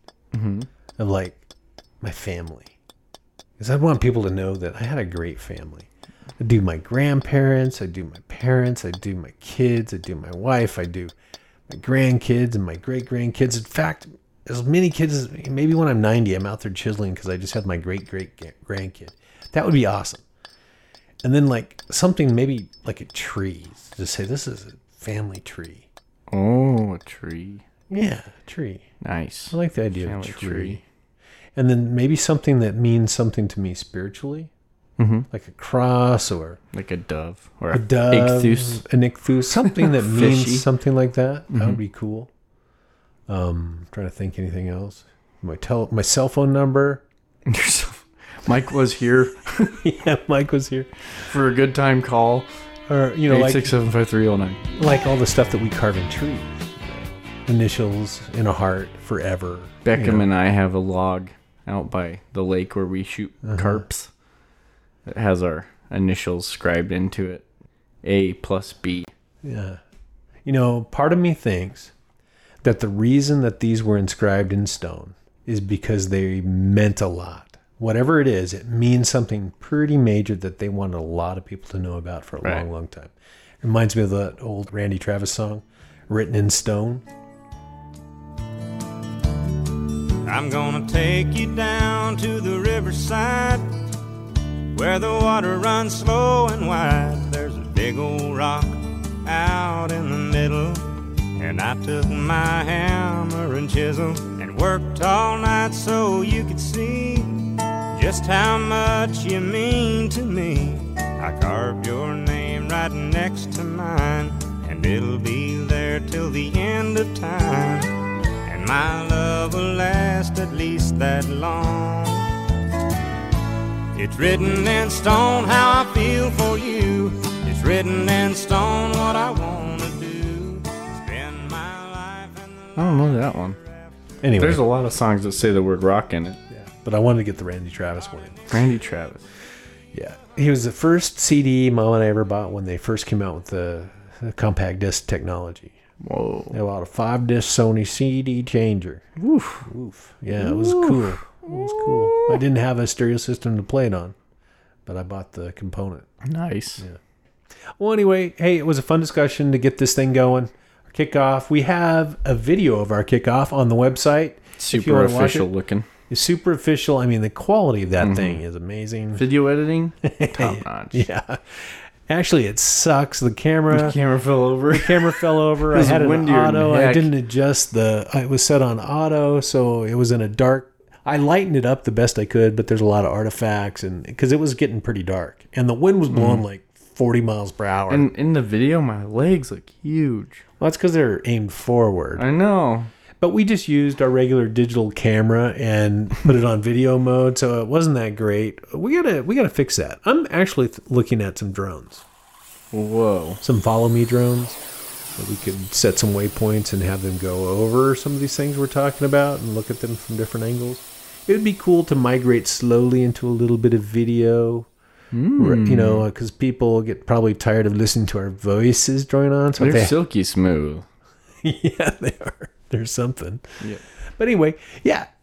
Mhm. of like my family. Because I want people to know that I had a great family. I do my grandparents, I do my parents, I do my kids, I do my wife, I do my grandkids and my great grandkids. In fact, as many kids as maybe when I'm 90, I'm out there chiseling because I just had my great great grandkid. That would be awesome. And then, like, something maybe like a tree to say, this is a family tree. Oh, a tree. Yeah, tree. Nice. I like the idea Family of tree. tree. And then maybe something that means something to me spiritually, Mhm. like a cross or Like a dove or a a dove, ichthus. an ichthus, something that Fishy. Mm-hmm. means something like that. That would be cool. Um, trying to think anything else. My tel- my cell phone number. Mike was here yeah, Mike was here. for a good time call. Or you know, Eight like six seven five three zero nine. like all the stuff that we carve in trees. Initials in a heart forever. you Beckham know. and I have a log out by the lake where we shoot Uh-huh. carps. It has our initials scribed into it. A plus B. Yeah. You know, part of me thinks that the reason that these were inscribed in stone is because they meant a lot. Whatever it is, it means something pretty major that they wanted a lot of people to know about for a Right. long, long time. Reminds me of that old Randy Travis song, Written in Stone. I'm gonna take you down to the riverside where the water runs slow and wide. There's a big old rock out in the middle, and I took my hammer and chisel and worked all night so you could see just how much you mean to me. I carved your name right next to mine, and it'll be there till the end of time. And my love will last at least that long. It's written in stone how I feel for you. It's written in stone what I want to do. Spend my life in the I don't know that one. Anyway, There's a lot of songs that say the word rock in it. but I wanted to get the Randy Travis one. in. Randy Travis. Yeah. He was the first CD mom and I ever bought when they first came out with the, the compact disc technology. Whoa. They bought a five disc Sony CD changer. Woof. Woof. Yeah, it was cool. It was cool. I didn't have a stereo system to play it on, but I bought the component. Nice. Well, anyway, hey, it was a fun discussion to get this thing going. Our kickoff. We have a video of our kickoff on the website. If you Super wanna watch official it. looking. It's super official. I mean, the quality of that thing is amazing. Video editing? Top notch. Yeah. Actually, it sucks. The camera. Camera fell over. the camera fell over. I was had it on windier than auto. I heck. didn't adjust the. It was set on auto, so it was in a dark. I lightened it up the best I could, but there's a lot of artifacts, and because it was getting pretty dark, and the wind was blowing like 40 miles per hour. Mm. And in the video, my legs look huge. well, that's because they're aimed forward. I know. But we just used our regular digital camera and put it on video mode, so it wasn't that great. We gotta we gotta fix that. I'm actually th- looking at some drones. Whoa. some follow me drones that we could set some waypoints and have them go over some of these things we're talking about and look at them from different angles. It would be cool to migrate slowly into a little bit of video. r- You know, because people get probably tired of listening to our voices going on. So if They're they, silky smooth. yeah, they are. There's something. Yeah. But anyway, yeah,